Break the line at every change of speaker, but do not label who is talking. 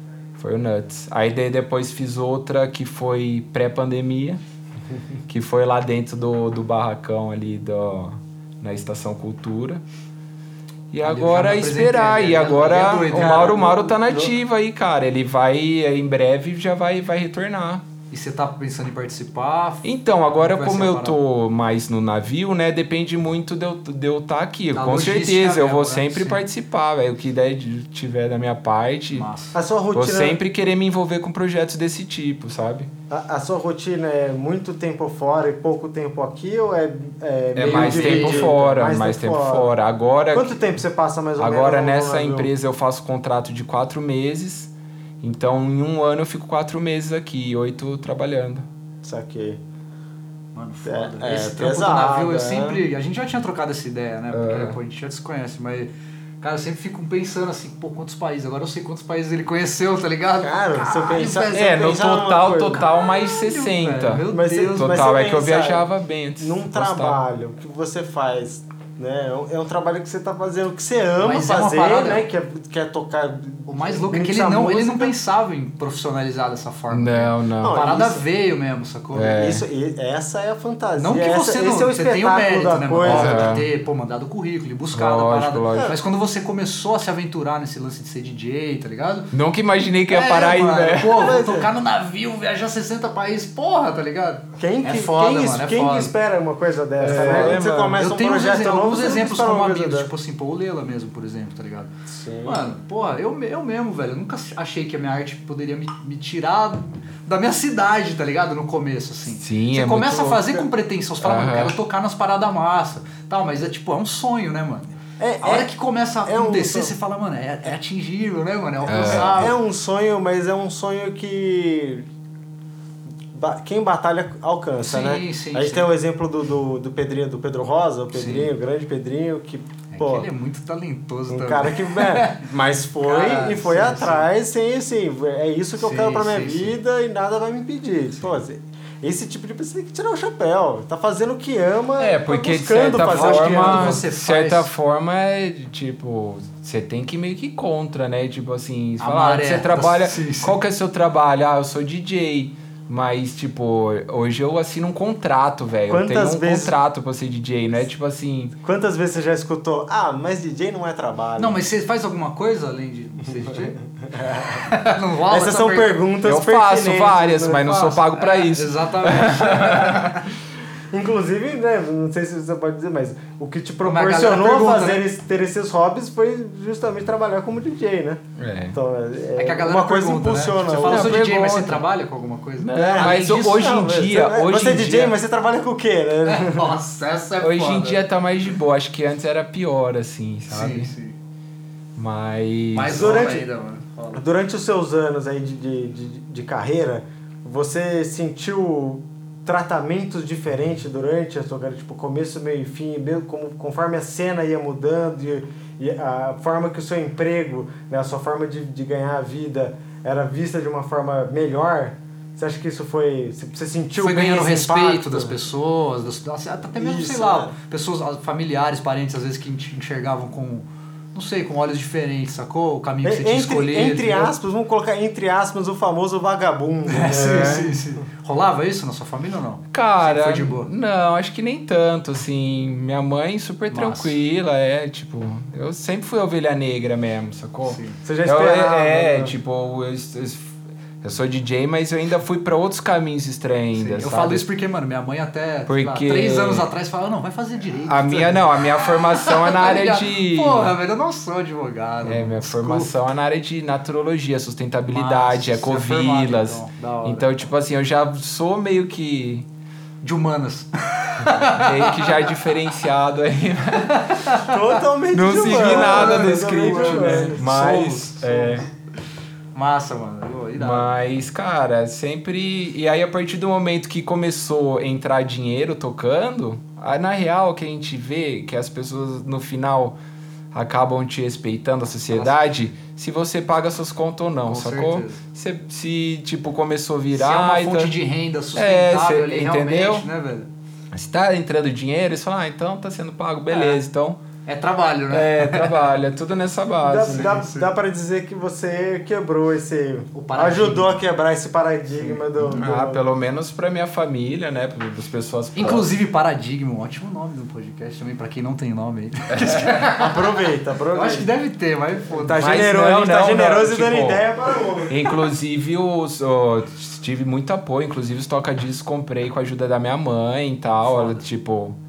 Foi o Nuts. Aí daí depois fiz outra que foi pré-pandemia, que foi lá dentro do, do barracão ali do, na Estação Cultura.
Ali eu
E
já
agora
me apresentei,
esperar.
ali
E
é-
agora
ali é doido,
o
cara.
Mauro Mauro tá na
Eu-
ativa aí, cara. Ele vai é, em breve já vai, vai retornar.
E você tá pensando em participar?
Então, agora
Vai
como
ser a
eu
parada.
tô mais no navio, né? Depende muito de eu estar de eu tá aqui.
Da
Com
logística
certeza, eu
mesmo,
vou
né?
sempre
Sim.
participar, velho. O que ideia tiver da minha parte.
Massa.
A sua
Vou
rotina.
sempre querer me envolver com projetos desse tipo, sabe?
A, a sua rotina é muito tempo fora e pouco tempo aqui ou é. É,
É
meio
mais
dividido?
tempo fora, mais, tempo fora. Agora,
Quanto tempo você passa mais ou
agora
menos? no-
nessa
no-
empresa eu faço contrato de quatro meses. Então, em um ano eu fico quatro meses aqui, oito trabalhando.
Saquei.
Mano, foda.
É, é
Esse trampo
pesado,
do navio,
é.
eu sempre. A gente já tinha trocado essa ideia, né? Porque pô, a gente já desconhece, mas. Cara, eu sempre fico pensando assim, pô, quantos países? Agora eu sei quantos países ele conheceu, tá ligado?
Cara, você pensa-
velho.
Mas
é,
eu
no
pensava uma
total,
coisa.
total, mais
Caralho,
60.
velho, Meu
Mas
Deus,
você-
Total, é
pensa,
que eu viajava bem antes.
Num
gostava.
trabalho que você faz, né? É um- É um trabalho que você tá fazendo que você ama
Mas é uma
fazer,
parada-
né? Que é, que é tocar.
O mais louco é que ele
muita
não, ele não
música.
pensava em profissionalizar dessa forma.
Não, não.
A
Não,
parada
isso-
veio mesmo, sacou?
Isso, e- essa é a fantasia.
Não que
essa,
você
esse
não,
é o
você tem o
espetáculo
mérito,
da
né? mano?
coisa.
Óbvio,
É.
de ter, pô, mandado o currículo, e buscado a
Lógico,
parada.
lógico.
Mas quando você começou a se aventurar nesse lance de ser DJ, tá ligado?
Nunca imaginei que
é,
ia parar aí,
É, mano,
né?
Pô, vou
Mas é.
tocar no navio, viajar 60 países, porra, tá ligado?
Quem
É
que,
foda,
quem,
mano, é
quem
foda.
que espera uma coisa dessa, né?
É,
Quando você
mano.
começa
eu
um
tenho uns
projeto
exe-
novo,
alguns
você não
exemplos
espera
como
uma coisa
amigos,
dessa.
tipo assim, pô, o Lela mesmo, por exemplo, tá ligado?
né? Sim.
Mano, porra, eu, me- eu mesmo, velho, eu nunca achei que a minha arte poderia me, me tirar da minha cidade, tá ligado? No começo, assim.
Sim,
Você
é
começa
muito
a fazer com pretensão, você fala, mano, eu
Aham.
quero tocar nas paradas massa, tal, mas é tipo, é um sonho, né, mano?
É-
a hora
é-
que começa a
é um
acontecer,
sonho.
você fala, mano, é, é atingível, né, mano? É
É
alcançável.
um sonho, mas é um sonho que. ba- Quem batalha alcança,
Sim,
né?
sim,
a gente
sim.
tem o exemplo do, do, do Pedrinho, do Pedro Rosa, o Pedrinho, o grande Pedrinho, que,
É,
pô,
que ele é muito talentoso
um
também.
cara que. é, mas foi
Cara,
e foi
sim,
atrás, sim. sim, é isso que eu
Sim,
quero pra minha
sim, sim.
vida e nada vai me impedir. Pô, assim, esse tipo de pessoa tem que tirar o chapéu. Tá fazendo o que ama,
É, porque
tá
de
buscando
certa
fazer o que ama.
forma,
você faz.
certa forma é tipo, você tem que ir meio que contra, né? Tipo assim,
A
falar, ah,
maré.
você trabalha,
Sim, sim.
qual que é o seu trabalho? Ah, eu sou DJ. Mas, tipo, hoje eu assino um contrato, velho. Eu tenho
Quantas
um
vezes-
contrato pra ser DJ, não é tipo assim.
Quantas vezes você já escutou? Ah, mas DJ não é trabalho.
Não, mas você faz alguma coisa além de ser DJ? Não rola
Essas
essa
são
pergunta?
perguntas
Eu faço
pertinentes,
várias,
né?
mas não sou
Faço.
pago pra
É,
isso.
Exatamente.
Inclusive, né, não sei se você pode dizer, mas o que te
galera
proporcionou
pergunta,
fazer
né?
esse- ter esses hobbies foi justamente trabalhar como DJ, né?
É.
Então, é,
É que a galera
uma coisa
pergunta, né?
impulsiona.
Você fala,
É,
eu sou DJ, mas você
pergunta.
trabalha com alguma coisa?
Não,
É,
Além
mas
disso,
hoje em
Não, mas
dia,
você,
hoje
você
em
é DJ,
dia,
mas você trabalha com o quê, né?
Nossa, essa é
hoje
foda.
em dia tá mais de boa. Acho que antes era pior, assim,
Sim,
sabe?
sim.
Mas.
Mas
durante-
durante... ainda, mano. Rola.
Durante os seus anos aí de, de, de, de carreira, Você sentiu tratamentos diferentes durante a sua carreira, tipo começo, meio e fim, mesmo como, conforme a cena ia mudando e, e a forma que o seu emprego, né, a sua forma de, de ganhar a vida era vista de uma forma melhor? Você acha que isso foi. Você sentiu
Foi
bem
ganhando
esse
respeito
impacto?
das pessoas, das- das- até mesmo,
Isso,
sei lá,
né?
pessoas, ah, familiares, parentes, às vezes que te enxergavam com, não sei, com olhos diferentes, sacou? O caminho que você tinha
É, Entre,
escolhido.
entre
entendeu?
aspas, vamos colocar entre aspas o famoso vagabundo. né?
É, sim, sim, sim. Rolava isso na sua família ou não? Sempre
Cara,
foi de boa.
não, acho que nem tanto, assim. Minha mãe super
Massa.
tranquila, é, tipo, eu sempre fui ovelha negra mesmo, sacou?
Sim.
Você já
Eu-
esperava.
é,
né?
tipo, eu, eu- eu sou DJ, mas eu ainda fui pra outros caminhos estranhos
Sim.
ainda,
Eu
sabe?
falo isso porque, mano, minha mãe até sei lá,
Porque-
três anos atrás falava, não, vai fazer direito.
A minha, não, a minha formação é na
Tá
área
ligado?
de...
Porra, velho, eu não sou advogado.
É, minha
Desculpa.
formação é na área de naturologia, sustentabilidade,
Massa, você é formado,
ecovilas.
então, da hora.
então, tipo assim, eu já sou meio que...
De humanas.
meio que já diferenciado aí,
Totalmente
Não
de
segui
humano,
nada do
totalmente
script,
de
né?
humano.
Mas, é,
Massa, mano. Ô, irado.
mas, cara, sempre. E aí, a partir do momento que começou a entrar dinheiro tocando, aí, na real, o que a gente vê que as pessoas no final acabam te respeitando a sociedade se você paga suas contas ou não,
Com
sacou?
certeza.
Se, se, tipo, começou a
Se
virar.
é uma
e
fonte
tá-
de renda sustentável
cê-
ali,
entendeu?
realmente, né, velho?
Se tá entrando dinheiro, você fala, ah, então tá sendo pago, beleza. Então,
É trabalho, né?
é, trabalha, tudo nessa
Dá,
base. né?"
dá, dá pra dizer que você quebrou esse.
O paradigma.
Ajudou a quebrar esse paradigma do. do-
Ah, pelo menos pra minha família, né? Para as pessoas
Inclusive, Paradigma, um ótimo nome do podcast também, pra quem não tem nome aí.
É.
Eu acho
Aproveita, aproveita.
que deve ter, mas foda
Tá
Mas
generoso,
não,
a gente tá
não,
generoso
não,
e dando
tipo-
ideia para o outro.
Inclusive, os, ó, tive muito apoio. Inclusive, os toca-discos comprei com a ajuda da minha mãe e tal.
Foda.
ela, Tipo,